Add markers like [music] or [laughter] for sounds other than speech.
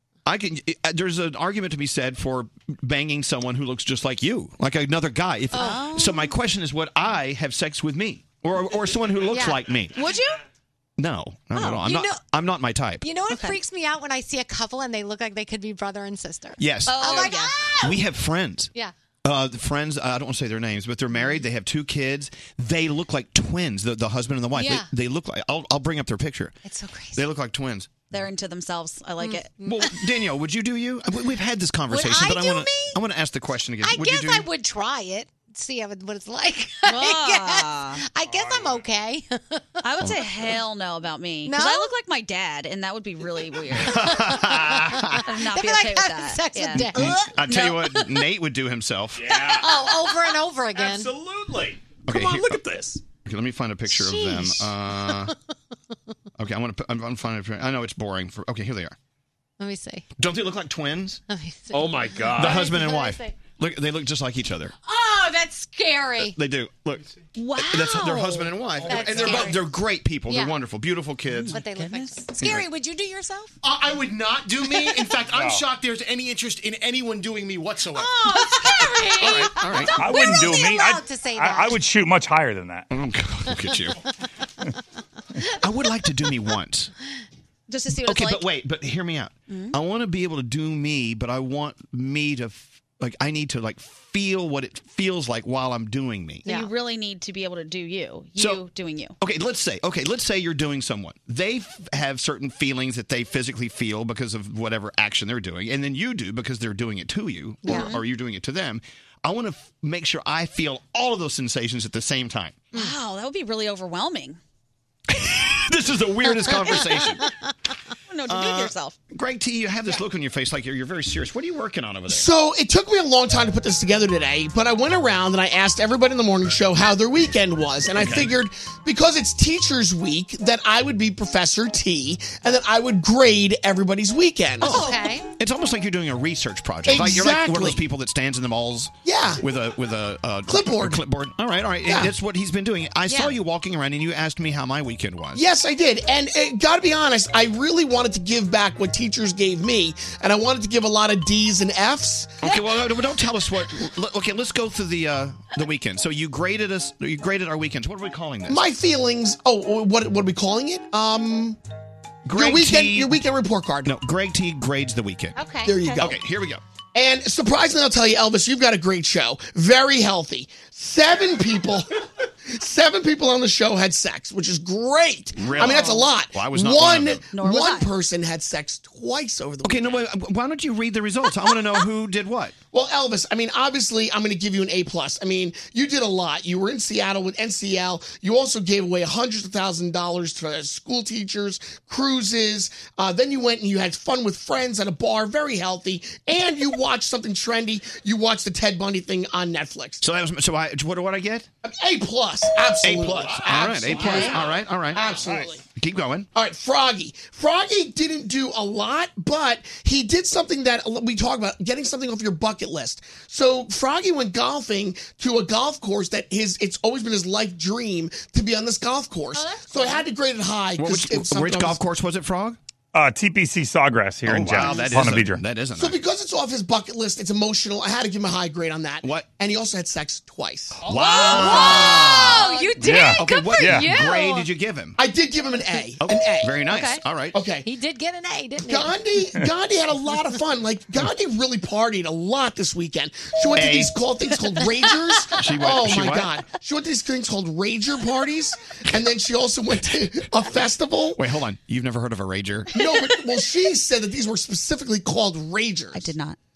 I can. uh, There's an argument to be said for banging someone who looks just like you, like another guy. If, Oh. So my question is, would I have sex with me, or or someone who looks Yeah. Oh, like me? Would you? No, not at all. I'm you not. know- I'm not my type. You know what freaks me out when I see a couple and they look like they could be brother and sister? Yes. Oh, my God. We have friends. Yeah. Uh, the friends, I don't want to say their names, but they're married. They have two kids. They look like twins, the, the husband and the wife. Yeah. They, they look like, I'll, I'll bring up their picture. It's so crazy. They look like twins. They're into themselves. I like Mm. it. Well, Danielle, would you do you? We- We've had this conversation, I but I do want to I want to ask the question again. I would guess you do I would try it, see how it- what it's like. [laughs] I Ah. guess, I guess I'm okay. I Oh. would say hell no about me. Because No? I look like my dad, and that would be really [laughs] weird. I'd not They'd be be like okay with having that. sex with Yeah. dad. Ugh. Mm. I tell you what, Nate would do himself. oh, over [laughs] and over again. Absolutely. Okay, Come on, look at this. Okay, let me find a picture Sheesh. of them. Uh, okay, I want to. I'm, I'm finding. a picture. I know it's boring. For okay, here they are. [laughs] Let me see. Don't they look like twins? Let me see. Oh my God. The husband and What did wife. they say? Look, they look just like each other. Oh, that's [laughs] scary. They do. Look. Wow. That's their husband and wife, Oh. That's and they're both scary. they're great people. Yeah. They're wonderful, beautiful kids. But they look like scary. Would you do yourself? I I would not [laughs] do me. In fact, I'm No. shocked there's any interest in anyone doing me whatsoever. Oh, [laughs] all right, all right. I wouldn't do me. I, I, I would shoot much higher than that. Oh, Look at you. I would like to do [laughs] me once. Just to see what Okay, it's like. but wait, but hear me out. Hmm? Mhm. I want to be able to do me, but I want me to f- like I need to like feel what it feels like while I'm doing me. So You really need to be able to do you. You So- doing you. Okay, let's say okay, let's say you're doing someone. They f- have certain feelings that they physically feel because of whatever action they're doing, and then you do because they're doing it to you, or, Yeah. or you're doing it to them. I want to f- make sure I feel all of those sensations at the same time. Mm. Wow, that would be really overwhelming. This is the [laughs] weirdest conversation. No, to Uh, do yourself. Greg T, you have this look on your face like you're, you're very serious. What are you working on over there? So it took me a long time to put this together today, but I went around and I asked everybody in the morning show how their weekend was. And I Okay. figured because it's Teachers Week that I would be Professor T and that I would grade everybody's weekend. Oh, Okay. It's almost like you're doing a research project. Like you're like one Oh. of Exactly. those people that stands in the malls. Yeah. With a with a, uh Clipboard. a clipboard. All right, all right. Yeah. That's what he's been doing. I saw Yeah. you walking around and you asked me how my weekend was. Yes, I did. And it, gotta be honest, I really wanted to give back what teachers gave me, and I wanted to give a lot of D's and F's. Okay, well, don't- don't tell us what. l- Okay, let's go through the uh, the weekend. So you graded us. You graded our weekends. What are we calling this? My feelings. Oh, what what are we calling it? Um, Greg your weekend T. your weekend report card. No, Greg T grades the weekend. Okay. There you go. Okay, here we go. And surprisingly, I'll tell you, Elvis, you've got a great show. Very healthy. Seven [laughs] people, seven people on the show had sex, which is great. Really? I mean, that's a lot. Well, I was not one. one of them. Nor one was I. person had sex twice over the. Okay, no, wait, why don't you read the results? I want to know who did what. [laughs] Well, Elvis, I mean, obviously, I'm going to give you an A plus. I mean, you did a lot. You were in Seattle with NCL. You also gave away hundreds of thousand dollars to school teachers, cruises. Uh, then you went and you had fun with friends at a bar, very healthy. And you watched something trendy. You watched the Ted Bundy thing on Netflix. So that was so. I what do I get? A plus, absolutely. A plus. All right, A plus. All right, all right. Absolutely. Keep going. All right, Froggy. Froggy didn't do a lot, but he did something that we talk about getting something off your bucket list. So Froggy went golfing to a golf course that his it's always been his life dream to be on this golf course. Oh, So I had to grade it high. Well, 'cause which it was something which I was- golf course was it, Frog? Uh, TPC Sawgrass here Oh, in wow, Jackson, that Ponte is a- Vedra. that is a So because it's off his bucket list, it's emotional. I had to give him a high grade on that. What? And he also had sex twice. Wow. Wow, Oh, you did? Yeah. Good Okay, what- for yeah. you. grade did you give him? Oh, I did give him an A. Okay, An A. very nice. Okay. All right. Okay. He did get an A, didn't he? Gandhi, Gandhi had a lot of fun. Like Gandhi really partied a lot this weekend. She went A. to these called things called ragers. [laughs] She went- oh she my what? god, she went to these things called rager parties, and then she also went to a festival. Wait, hold on. You've never heard of a rager? No, but well, she said that these were specifically called ragers. I did not.